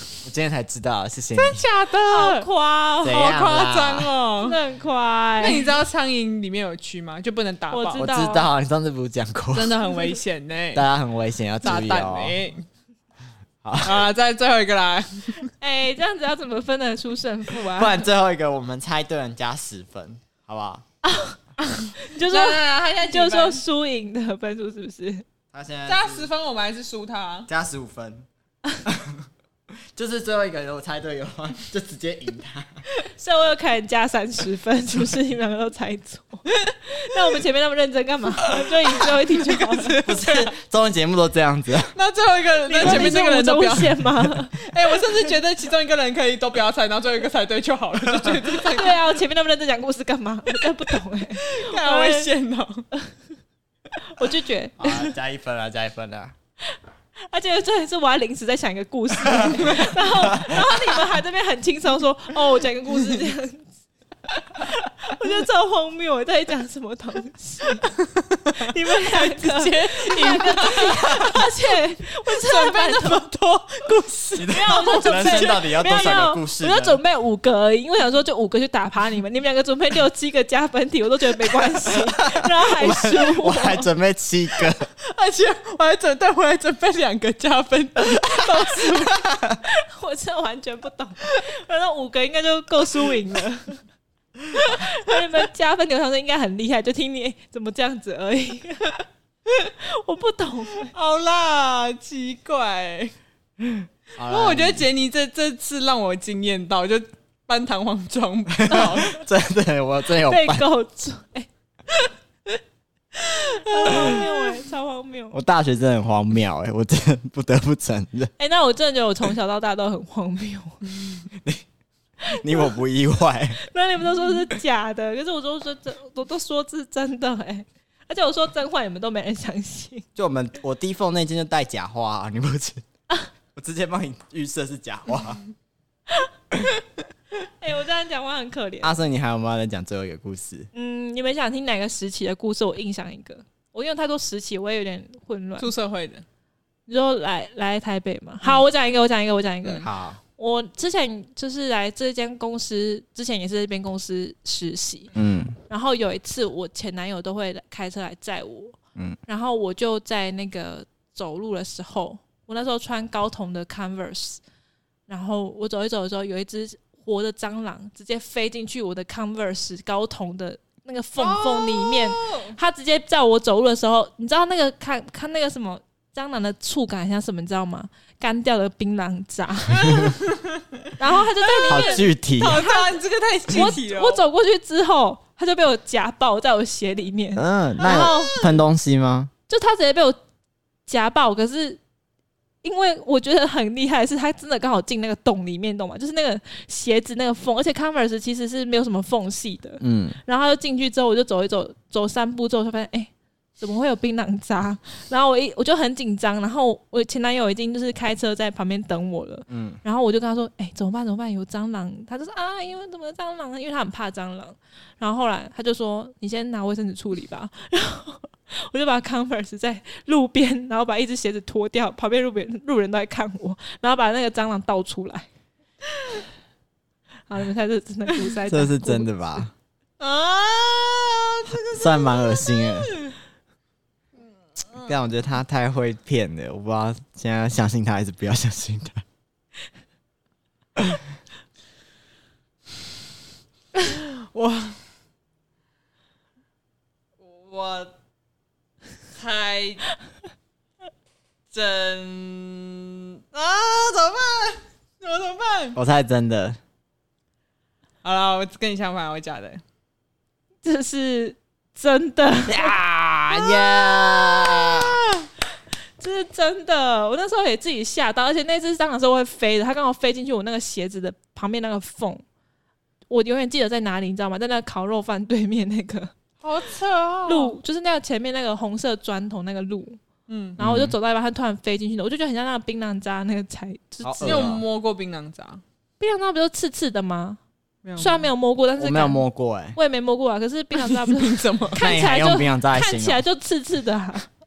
我今天才知道，谢谢你。假好的，夸、哦，怎好样夸张真哦！的很夸、那你欸。知道苍蝇里面有蛆吗？就不能打我爆知，我道知道啊，你上次不是讲过，真的很危险呢、大家很危险，要注炸意弹欸哦呢、。好啊，再最后一个啦，哎、这样子要怎么分得出胜负不啊？然最后一个我们猜对人加十分，好不好？你 就就说他现在就几说分输赢的分数是不是？他现在加是十分，我们还是输他。加十五分， 就是最后一个，如果猜对的话， 就直接赢他。所以我有可能加三十 分，是不是你们两个都猜错？ 那我们前面那么认真干 嘛？就以最后一题就好了。不是，综艺节目都这样子，啊那最后一个， 那前面那个人都不你要说你。是吴宗宪 吗？哎、我甚至觉得其中一个人可以都不要猜，然后最后一个猜对 就好了，就觉得对啊，我前面那么认真讲故事干嘛？我真的不懂哎、 太危险哦了。我拒绝。好啊，加一分啊，加一分啊。而且这一次我还临时在想一个故 事、然后然后你们还这边很轻松说哦，我讲一个故事这样子。 我觉得超荒谬，我在讲什么东 西？你们两个直接，你们两个，而且我真的备那么多故事你的没有，我就准人备生到底要没多有没少有个故事呢？我就准备五个而已，因为想说就五个去打趴你们，你们两个准备六七个加分题，我都觉得没关 系，然后还输我还准备七个，而且我还准，但我还准备两个加 分题，到时候我真的完全不懂。反正五个应该就够输赢了。那你们加分，刘想说应该很厉害，就听你怎么这样子而 已。我不懂，好啦，奇怪、好啦不过我觉得杰尼这这次让我惊艳到，就搬弹簧装不到， 真的，我真的有被办。狗追，哎超荒谬哎，超荒谬！我大学真的很荒谬哎、我真的不得不承认，哎、那我真的觉得我从小到大都很荒谬。你我不意外。那你们都说是假的，可是我都说真，我都说是真的哎、而且我说真话，你们都没人相信。就我们我第一封那件就带假花、啊，你不知？ 我直接帮你预设是假花。哎、我这样讲话很可怜。阿生，你还有没有要再讲最后一个故事？嗯，你们想听哪个时期的故事？我印象一个，我因为太多时期，我也有点混乱。出社会的，你说来来台北嘛？好，我讲一个，我讲一个，我讲一个。嗯好，我之前就是来这间公司之前也是在这边公司实习，嗯然后有一次我前男友都会来开车来载我，嗯然后我就在那个走路的时候，我那时候穿高筒的 Converse，然后我走一走的时候，有一只活的蟑螂直接飞进去我的 Converse 高筒的那个缝缝里哦面，它直接在我走路的时候，你知道那个看看那个什么蟑螂的触感像什么，你知道吗？干掉的槟榔渣，然后它就在里面好具体啊、好，这你这个太具体了。我走过去之后，他就被我夹爆在我鞋里面，嗯，那然有后喷东西吗？就他直接被我夹爆。可是因为我觉得很厉害，是他真的刚好进那个洞里面，懂吗？就是那个鞋子那个缝，而且 Converse 其实是没有什么缝隙的。嗯，然后他就进去之后，我就走一走，走三步之后，就发现哎。怎么会有槟榔渣？然后我一我就很紧张，然后我前男友已经就是开车在旁边等我了，嗯然后我就跟他说：“哎、怎么办？怎么办？有蟑螂。”他就说：“啊，因为怎么蟑螂？因为他很怕蟑螂。”然后后来他就说：“你先拿卫生纸处理吧。”然后我就把 Converse 在路边，然后把一只鞋子脱掉，旁边路边路人都在看我，然后把那个蟑螂倒出来。 好，你们猜这是真的故事还这是假故事真的吧？啊，这个算蛮恶心的。欸嗯但我觉得他太会骗了，我不知道现在要相信他还是不要相信 他。我我猜真啊，怎么办？我怎么办？我猜真的，好了，我跟你相反，我假的。这是真的， 啊呀！这是真的。我那时候也自己吓到，而且那只蟑螂是会飞的，它刚好飞进去我那个鞋子的旁边那个缝。我永远记得在哪里，你知道吗？在那个烤肉饭对面那个好扯哦路，就是那个前面那个红色砖头那个路，嗯，然后我就走到一半，它突然飞进去的，我就觉得很像那个槟榔渣那个材质好。你有摸过槟榔渣？槟榔渣不就刺刺的吗？没有虽然没有摸过，但是我没有感，摸过哎、我也没摸过啊。可是槟榔渣不是 你怎么看起来那你还就用槟榔渣来看形起容？来就刺刺的、啊，